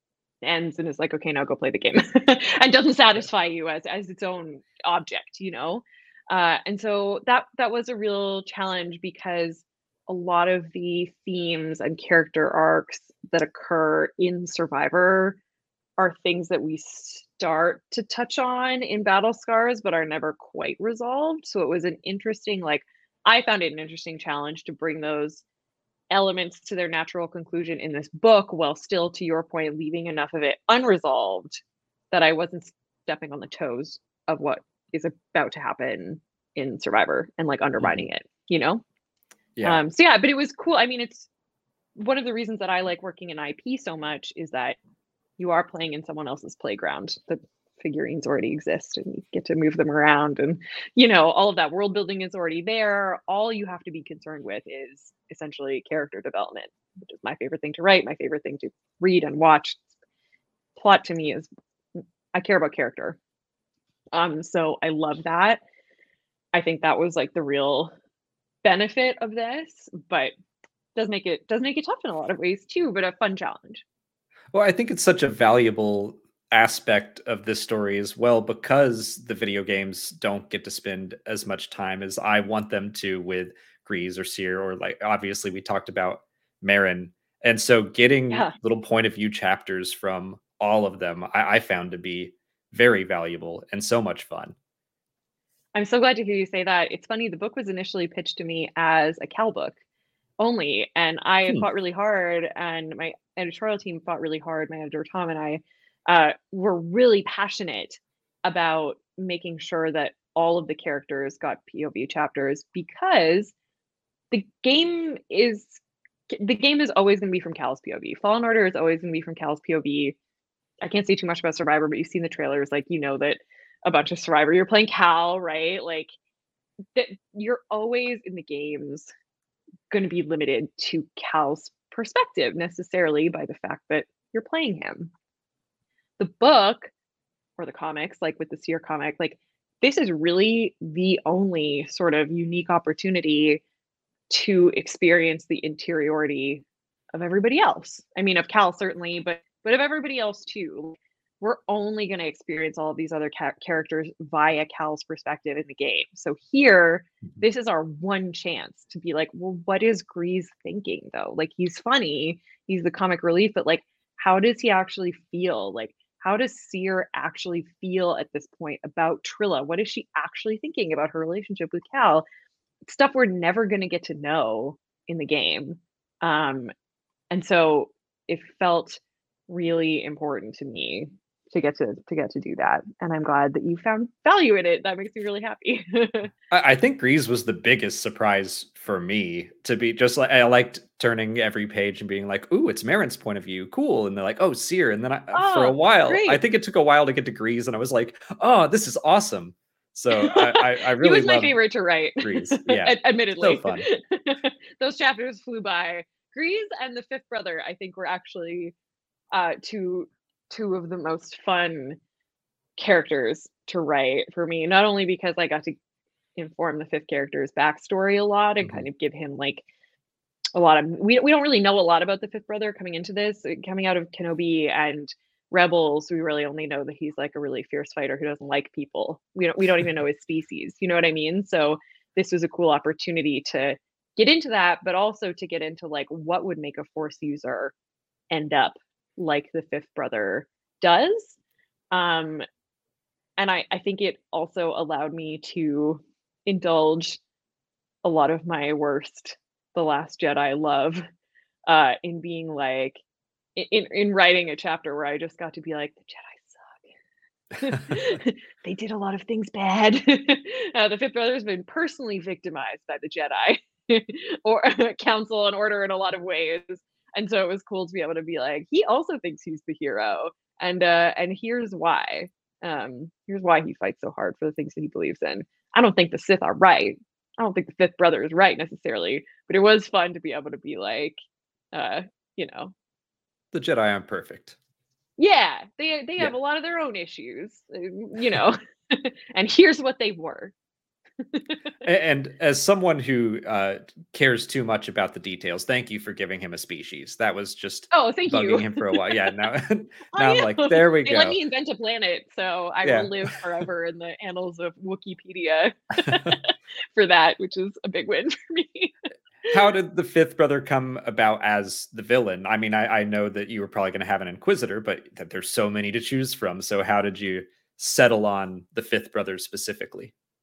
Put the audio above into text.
ends and is like, okay, now go play the game, and doesn't satisfy you as as its own object, you know. Uh, and so that that was a real challenge because a lot of the themes and character arcs that occur in Survivor are things that we start to touch on in Battle Scars, but are never quite resolved. So it was an interesting, like, I found it an interesting challenge to bring those elements to their natural conclusion in this book while still to your point leaving enough of it unresolved that i wasn't stepping on the toes of what is about to happen in survivor and like undermining mm-hmm. it you know yeah um so yeah but it was cool i mean it's one of the reasons that i like working in ip so much is that you are playing in someone else's playground the figurines already exist and you get to move them around and you know all of that world building is already there all you have to be concerned with is essentially character development which is my favorite thing to write my favorite thing to read and watch plot to me is i care about character Um, so I love that. I think that was like the real benefit of this, but does make it does make it tough in a lot of ways too, but a fun challenge. Well, I think it's such a valuable aspect of this story as well because the video games don't get to spend as much time as I want them to with Greez or Cere or like obviously we talked about Merrin. And so getting yeah. little point of view chapters from all of them I, I found to be very valuable and so much fun. I'm so glad to hear you say that. It's funny, the book was initially pitched to me as a Cal book only, and I hmm. fought really hard, and my editorial team fought really hard. My editor Tom and I uh, were really passionate about making sure that all of the characters got POV chapters because the game is the game is always going to be from Cal's POV. Fallen Order is always going to be from Cal's POV. I can't say too much about Survivor, but you've seen the trailers, like you know that a bunch of Survivor, you're playing Cal, right? Like that you're always in the games going to be limited to Cal's perspective necessarily by the fact that you're playing him. The book or the comics, like with the Cere comic, like this is really the only sort of unique opportunity to experience the interiority of everybody else. I mean, of Cal certainly, but but of everybody else too. We're only going to experience all of these other ca- characters via Cal's perspective in the game. So here, mm-hmm. this is our one chance to be like, well, what is Greez thinking though? Like he's funny, he's the comic relief, but like, how does he actually feel? Like how does Cere actually feel at this point about Trilla? What is she actually thinking about her relationship with Cal? Stuff we're never going to get to know in the game. Um, and so it felt really important to me to get to to get to do that and i'm glad that you found value in it. That makes me really happy. I, think greez was the biggest surprise for me to be just like i liked turning every page and being like ooh it's Merrin's point of view. Cool. And they're like oh Cere and then I, oh, for a while great. i think it took a while to get to greez and i was like oh this is awesome. So I, I, I really he was my favorite to write. Greez, yeah, admittedly, so fun. Those chapters flew by. Greez and the fifth brother, I think, were actually uh, two two of the most fun characters to write for me. Not only because I got to inform the fifth character's backstory a lot and mm-hmm. kind of give him like a lot of we we don't really know a lot about the fifth brother coming into this uh, coming out of Kenobi and Rebels we really only know that he's like a really fierce fighter who doesn't like people. We don't we don't even know his species. You know what I mean? So this was a cool opportunity to get into that but also to get into like what would make a force user end up like the fifth brother does. Um, and I, I think it also allowed me to indulge a lot of my worst The Last Jedi love uh, in being like, in, in writing a chapter where I just got to be like, the Jedi suck. they did a lot of things bad. uh, the Fifth Brother has been personally victimized by the Jedi or Council and Order in a lot of ways and so it was cool to be able to be like he also thinks he's the hero and uh and here's why um here's why he fights so hard for the things that he believes in. I don't think the sith are right. I don't think the fifth brother is right necessarily but it was fun to be able to be like uh you know the jedi aren't perfect. Yeah they they have a lot of their own issues uh, you know and here's what they were and as someone who uh, cares too much about the details, thank you for giving him a species. That was just oh, thank bugging you. him for a while. Yeah, now, now I'm like, there we they go. Let me invent a planet, so I yeah. will live forever in the annals of Wikipedia for that, which is a big win for me. How did the fifth brother come about as the villain? I mean, I, I know that you were probably going to have an inquisitor, but that there's so many to choose from. So how did you settle on the fifth brother specifically?